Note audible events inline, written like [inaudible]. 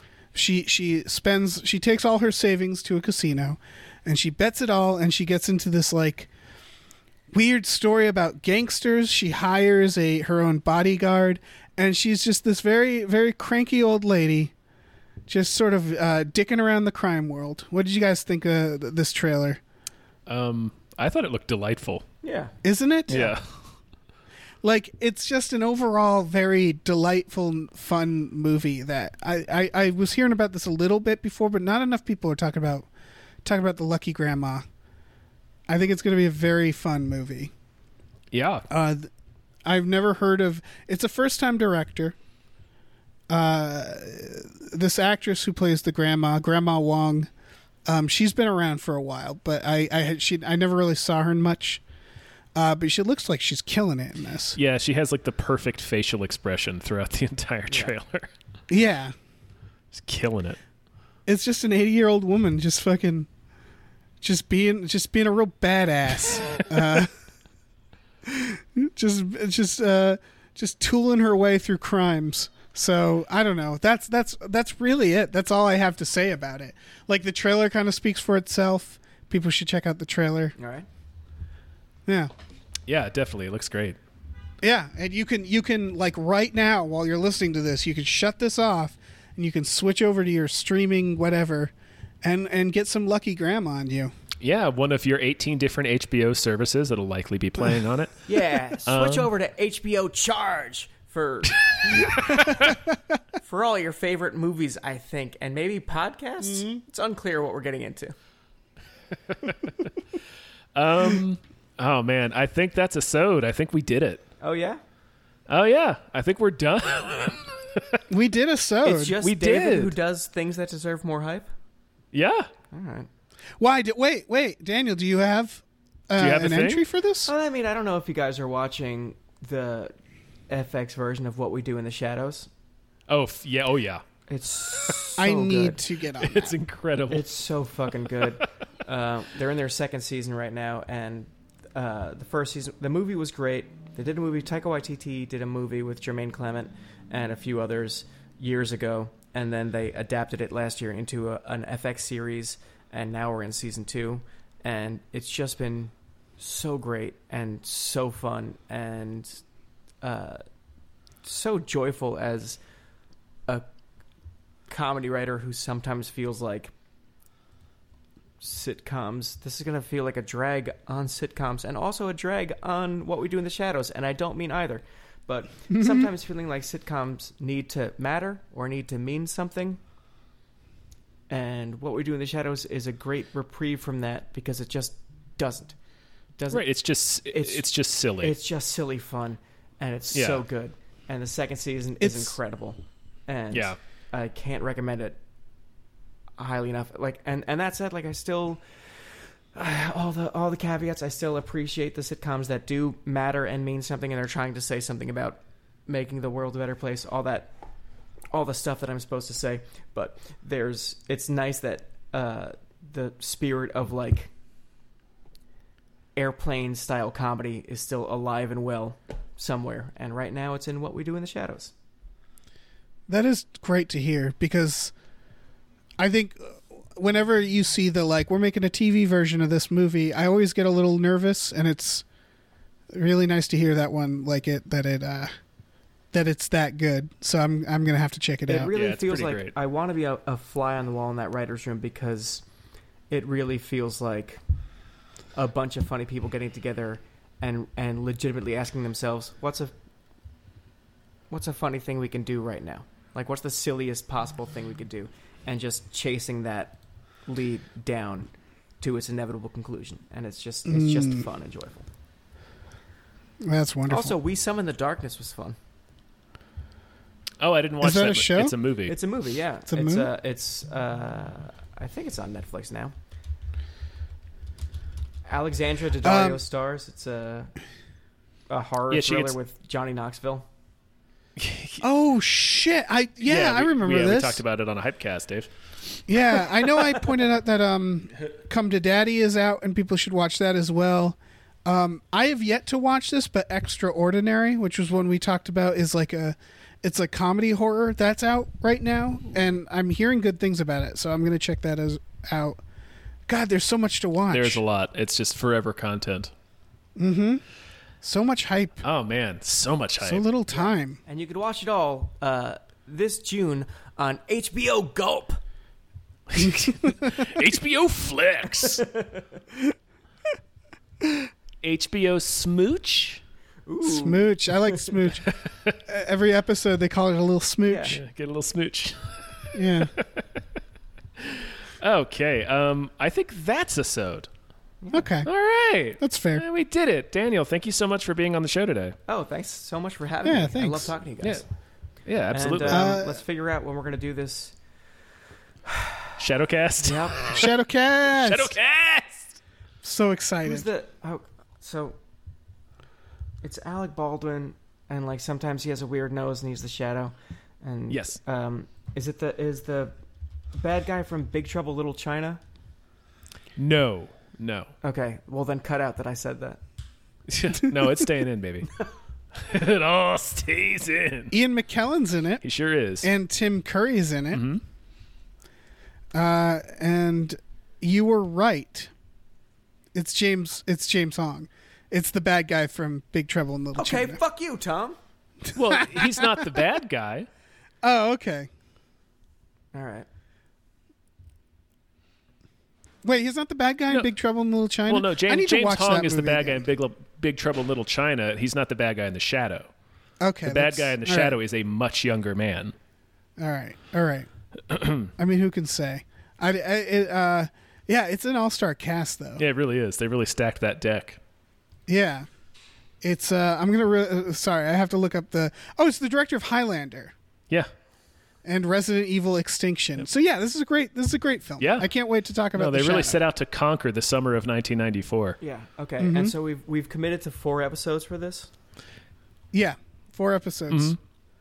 she she spends she takes all her savings to a casino and she bets it all and she gets into this like weird story about gangsters. She hires a her own bodyguard, and she's just this very very cranky old lady, just sort of uh, dicking around the crime world. What did you guys think of th- this trailer? um, I thought it looked delightful. Yeah. Isn't it? Yeah. [laughs] Like it's just an overall very delightful, fun movie that I, I I was hearing about this a little bit before, but not enough people are talking about talking about the Lucky Grandma. I think it's going to be a very fun movie. Yeah. Uh, th- I've never heard of. It's a first-time director. Uh, this actress who plays the grandma, Grandma Wong, um, she's been around for a while, but I, I had she, I never really saw her in much. Uh, but she looks like she's killing it in this. Yeah, she has like the perfect facial expression throughout the [laughs] entire trailer. Yeah, She's killing it. it's just an eighty-year-old woman just fucking, just being, just being a real badass. [laughs] uh, just, just, uh, just tooling her way through crimes. So I don't know. That's that's that's really it. That's all I have to say about it. Like the trailer kind of speaks for itself. People should check out the trailer. All right. Yeah. Yeah, definitely. It looks great. Yeah, and you can you can like right now while you're listening to this, you can shut this off and you can switch over to your streaming whatever and and get some lucky grandma on you. Yeah, one of your 18 different HBO services that'll likely be playing on it. [laughs] Yeah. Switch Um, over to HBO Charge for [laughs] for all your favorite movies, I think, and maybe podcasts. Mm-hmm. It's unclear what we're getting into. [laughs] Um, oh man, I think that's a sode. I think we did it. Oh yeah. Oh yeah, I think we're done. We did a sode. It's just we David did. who does things that deserve more hype. yeah. All right. Why did wait, wait, Daniel, do you have uh, you have an entry for this? Well, I mean, I don't know if you guys are watching the FX version of What We Do in the Shadows. Oh f- yeah. Oh yeah. It's [laughs] so I need good. to get on. [laughs] It's that. incredible. It's so fucking good. [laughs] uh, they're in their second season right now, and uh, the first season, the movie was great. They did a movie. Taika Waititi did a movie with Jermaine Clement and a few others years ago, and then they adapted it last year into a, an FX series, and now we're in season two, and it's just been so great and so fun and uh, so joyful as a comedy writer who sometimes feels like sitcoms. This is going to feel like a drag on sitcoms and also a drag on what we do in the shadows. And I don't mean either. But [laughs] sometimes feeling like sitcoms need to matter or need to mean something. And what we do in the shadows is a great reprieve from that because it just doesn't. Doesn't right. It's just it's, it's- just silly. it's just silly fun, and it's Yeah. so good. And the second season is incredible, and Yeah. I can't recommend it highly enough. Like, and and that said, like I still [sighs] all the all the caveats. I still appreciate the sitcoms that do matter and mean something, and they're trying to say something about making the world a better place. All that, all the stuff that I'm supposed to say. But there's, it's nice that uh, the spirit of like airplane style comedy is still alive and well somewhere. And right now, it's in what we do in the shadows. That is great to hear because I think uh, whenever you see the like we're making a TV version of this movie, I always get a little nervous and it's really nice to hear that one like it that it uh that it's that good. So I'm I'm going to have to check it, It out. It really Yeah, feels like great. I want to be a, a fly on the wall in that writer's room because it really feels like a bunch of funny people getting together and and legitimately asking themselves, "What's a what's a funny thing we can do right now? Like, what's the silliest possible thing we could do?" And just chasing that lead down to its inevitable conclusion, and it's just it's just Mm. fun and joyful. That's wonderful. Also, We Summon the Darkness was fun. Oh, I didn't watch that a show? It's a movie. It's a movie, yeah. It's a it's, movie? Uh, it's uh, I think it's on Netflix now. Alexandra Daddario Um, stars. It's a a horror Yeah, thriller gets- with Johnny Knoxville. [laughs] oh shit! I yeah, I we- remember yeah, this. We talked about it on a hypecast, Dave. Yeah, I know. I [laughs] pointed out that um, "Come to Daddy" is out, and people should watch that as well. Um, I have yet to watch this, but "Extraordinary," which was one we talked about, is like a, it's a comedy horror that's out right now, and I'm hearing good things about it, so I'm gonna check that as out. God, there's so much to watch. There's a lot. It's just forever content. Mm-hmm. So much hype, Oh man, so much hype. so little time. And you could watch it all uh, this June on HBO Gulp. [laughs] HBO Flex. [laughs] HBO Smooch. Smooch, I like smooch. [laughs] Every episode they call it a little smooch. Yeah, get a little smooch. Yeah. [laughs] Okay, um, I think that's a sode. Okay, All right, that's fair. Yeah, we did it. Daniel, thank you so much for being on the show today. Oh, thanks so much for having Yeah, me. I thanks. love talking to you guys. Yeah, absolutely. And, um, Uh, let's figure out when we're going to do this. [sighs] Shadowcast. Yep. Shadowcast. Shadowcast. So excited. Who's excited. the? Oh, so it's Alec Baldwin, and like sometimes he has a weird nose and he's the shadow. And Yes. um, is it the is the bad guy from Big Trouble Little China? No, no, Okay, well then cut out that I said that. [laughs] no. It's staying in, baby. [laughs] it all stays in. Ian McKellen's in it, He sure is. and Tim Curry's in it. Mhm. Uh, and you were right. It's James. It's James Hong. It's the bad guy from Big Trouble in Little Okay, China. Okay, fuck you, Tom. Well, [laughs] he's not the bad guy. oh, okay. All right. Wait, he's not the bad guy No. in Big Trouble in Little China. Well, no. James, James Hong that is the movie bad guy in. Big, Big Trouble in Little China. He's not the bad guy in the Shadow. Okay, The bad guy in the all right. Shadow is a much younger man. All right, all right. [clears throat] I mean, who can say? I, I it, uh, yeah, it's an all-star cast though. Yeah, it really is. They really stacked that deck. Yeah. It's uh I'm going to re- uh, sorry, I have to look up the Oh, it's the director of Highlander Yeah. and Resident Evil Extinction. So yeah, this is a great this is a great film. Yeah. I can't wait to talk about No, they The really Shadow. set out to conquer the summer of 1994. Yeah. Okay. Mm-hmm. And so we've we've committed to four episodes for this. Yeah, four episodes. Mhm.